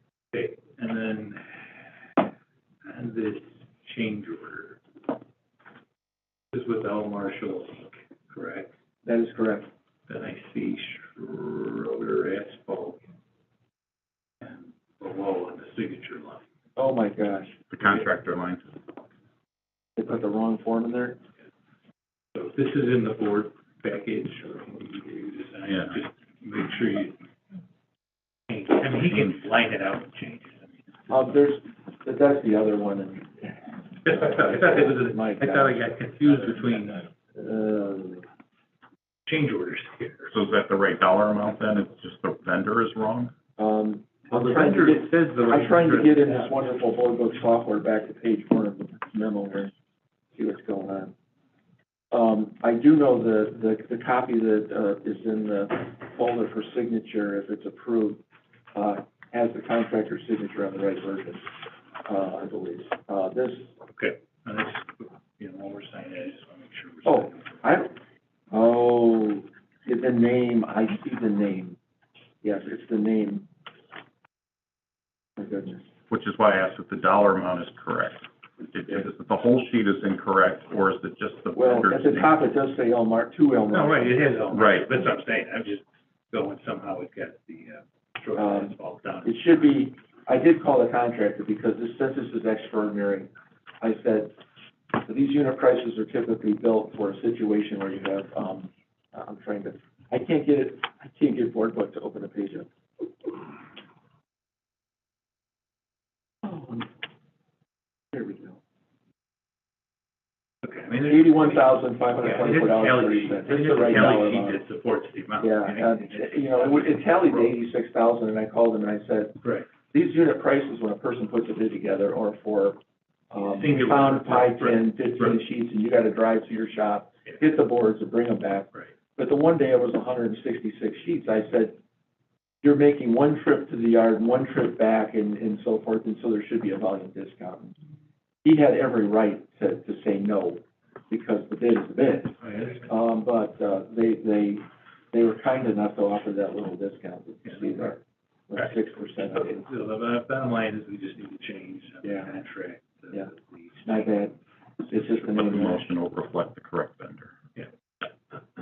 Okay, and then, and this change order. This is with L Marshall Inc., correct? That is correct. Then I see Schroeder Asphalt. And below in the signature line. Oh, my gosh, the contractor line. they put the wrong form in there? So this is in the board package, or you design, Yeah. just make sure you. I mean, he can line it out and change Uh, there's, that's the other one, and, it. I thought, I thought it was, My I thought I got confused between uh, change orders here. So is that the right dollar amount then? It's just the vendor is wrong? um, Well, I'm the trying to vendor, get, it says the. I'm trying to get in this wonderful board book software back to page one of the memo here, see what's going on. Um, I do know the, the, the copy that, uh, is in the folder for signature, if it's approved, uh, has the contractor's signature on the right version, uh, I believe. Uh, this, Okay, and that's, you know, when we're signing it, I just wanna Oh. make sure we're. I, oh, is the name, I see the name. Yes, it's the name. My goodness. Which is why I asked if the dollar amount is correct. If, if the whole sheet is incorrect, or is it just the Well, vendor's at the name? top, it does say Elmar, two No, Elmar. Oh, right, it is all. Right. That's what I'm saying, I'm just going somehow it got the, uh, Um, stroke asphalt down. It should be, I did call the contractor because this census is extraordinary. I said, these unit prices are typically built for a situation where you have, um, I'm trying to, I can't get it, I can't get board book to open the page up. Oh, There we go. Okay, I mean, there's. Eighty-one thousand, five hundred Yeah, it is twenty-four a dollars, thirty tally sheet, cents. it It's is the a right dollar tally sheet amount. that supports the amount. Yeah, and and, it's- you know, it would- it tallied eighty-six thousand, and I called him and I said, Right, these unit prices, when a person puts a bid together, are for, um, Singular. pound, pie Right, tin, fifteen right. sheets, and you gotta drive to your shop, Yeah. get the boards and bring them back. right, But the one day it was hundred and sixty-six sheets, I said, you're making one trip to the yard, and one trip back, and, and so forth, and so there should be a volume discount. He had every right to, to say no, because the bid is the bid. I understand. Um, but, uh, they, they, they were kind enough to offer that little discount, that you see there, like Right. six percent of it. So the bo- bottom line is we just need to change the Yeah. contract. the- Yeah. the- It's not bad, it's just the But the name. of it. motion will reflect the correct vendor.